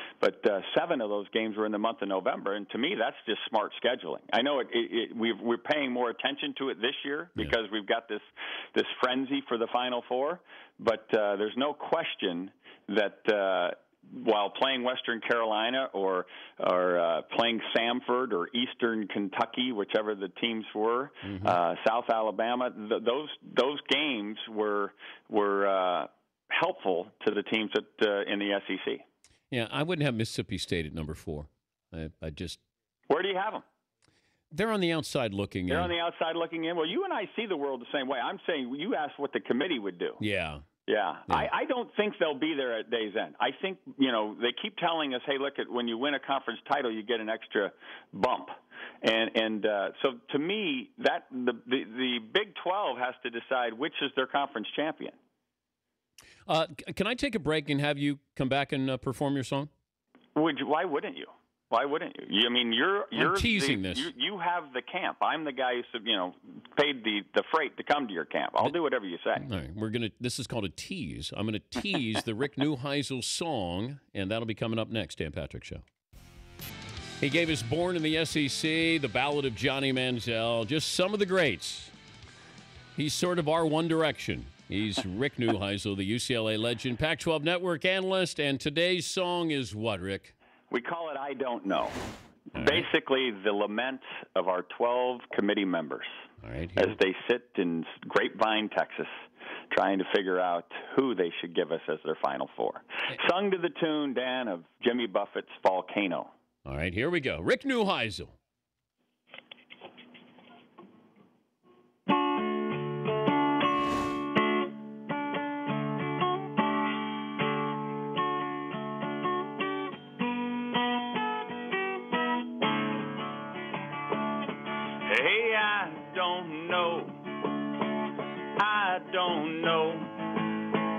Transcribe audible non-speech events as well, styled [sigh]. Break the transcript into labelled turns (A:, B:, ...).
A: but uh, seven of those games were in the month of November. And to me, that's just smart scheduling. I know it, it, it we are paying more attention to it this year because yeah. we've got this this frenzy for the Final Four, but uh, there's no question that. While playing Western Carolina or or uh, playing Samford or Eastern Kentucky, whichever the teams were, mm-hmm. uh, South Alabama, th- those those games were were uh, helpful to the teams that uh, in the SEC.
B: Yeah, I wouldn't have Mississippi State at number four. I, I just
A: where do you have them?
B: They're on the outside looking in.
A: They're on the outside looking in. Well, you and I see the world the same way. I'm saying you asked what the committee would do.
B: Yeah.
A: Yeah, yeah. I, I don't think they'll be there at day's end. I think you know they keep telling us, "Hey, look at when you win a conference title, you get an extra bump," and and uh, so to me, that the, the the Big Twelve has to decide which is their conference champion.
B: Uh, can I take a break and have you come back and uh, perform your song?
A: Would you, why wouldn't you? Why wouldn't you? I mean, you're you're
B: I'm teasing
A: the,
B: this.
A: You, you, have the camp. I'm the guy who you know paid the the freight to come to your camp. I'll do whatever you say.
B: All right, we're gonna. This is called a tease. I'm gonna tease the Rick [laughs] Neuheisel song, and that'll be coming up next. Dan Patrick Show. He gave us "Born in the SEC," "The Ballad of Johnny Manziel," just some of the greats. He's sort of our One Direction. He's [laughs] Rick Neuheisel, the UCLA legend, Pac-12 Network analyst, and today's song is what, Rick?
A: We call it I Don't Know. Right. Basically, the lament of our 12 committee members
B: right,
A: as they sit in Grapevine, Texas, trying to figure out who they should give us as their final four. Sung to the tune, Dan, of Jimmy Buffett's Volcano.
B: All right, here we go. Rick Neuheisel.